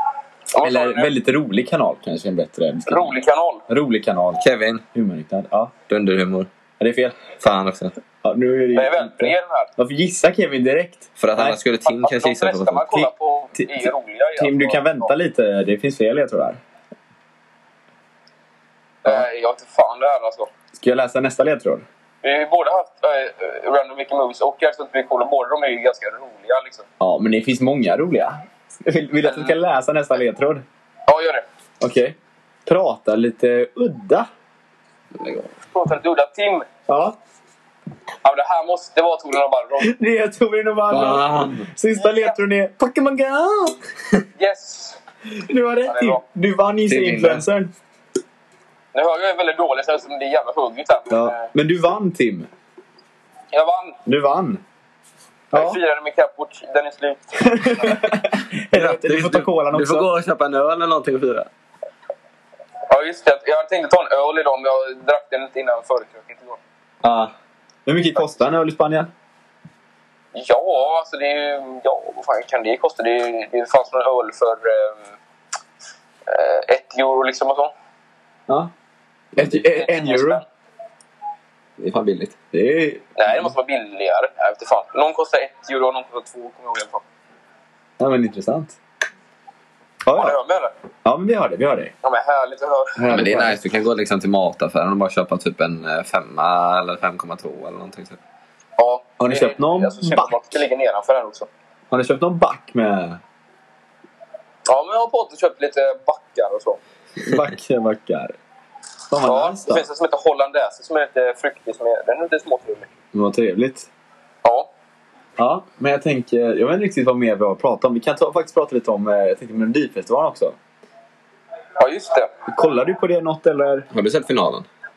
vad sa Eller du nu? väldigt rolig kanal kanske är en bättre beskrivning. Rolig kanal. Rolig kanal. Kevin. Humorinriktad. Ja. Dunderhumor. Ja, det är fel. Fan också. Ja, nu är det... Det är väldigt bred den här. Varför gissar Kevin direkt? För att Nej. annars skulle Tim De kanske gissa på flesta man något. kollar på Tim- är ju roliga. Tim, du alltså. kan vänta lite. Det finns fel jag tror här. Nej, jag vet inte fan det här alltså. Ska jag läsa nästa ledtråd? Vi har ju båda haft äh, Random Mickey Movies och Älskar inte Big Cool. Båda de är ju ganska roliga liksom. Ja, men det finns många roliga. Vill, vill du att jag ska läsa nästa ledtråd? Ja, gör det. Okej. Prata lite udda. Oh Pratar lite udda. Tim, Ja, ja, men det här måste vara Toren och Barbro. det är Torin och Barbro. Fan. Sista ledtråden är Pokémon Go! Yes! Du har Ja, rätt det är Tim. bra. Du vann gissa Tim vinner. influencern. Nu hör jag ju väldigt dåligt, så det är jävla hugget här. Men, Ja, eh, men du vann Tim. Jag vann. Du vann. Jag Ja. firade med Cappucci. Den är slut. Helvete, du får ta kolan Du får också. gå och köpa en öl eller någonting och fira. Ja, just det. Jag tänkte ta en öl idag, men jag drack den inte innan förkröket igår. Ja. Hur mycket kostar en öl i Spanien? Ja, alltså det är ju... Ja, vad fan kan det kosta? Det, är ju- det fanns någon öl för ehm, eh, ett euro liksom och så. Ja. Ett, e- en euro? Det är fan billigt. Det är... Nej, det måste vara billigare. Jag vet inte fan. Någon kostar ett euro och någon kostar två, kommer jag ihåg i alla fall. Ja, men intressant. Ja, Ja, det ja. hör mig eller? ja men vi har det. Vi har det. Ja, men härligt att höra. Ja, men det är nice. Du kan gå liksom till mataffären och bara köpa typ en eh, femma eller 5,2 eller någonting. Typ. Ja, Har ni det- köpt någon Alltså, Supermarket ligger nedanför här också. Har ni köpt någon back med Ja, men jag har på att köpt lite backar och så. backar? backar? Fan vad Ja, nice det då. finns en som heter hollandaise som är lite fruktig. Som är, den är lite småtrevlig. Men Vad trevligt. Ja. Ja, men jag tänker, jag vet inte riktigt vad mer vi har att prata om. Vi kan ta, faktiskt prata lite om, eh, jag tänkte Melodifestivalen också. ja, just det. Kollar du på det något eller? Har du sett finalen?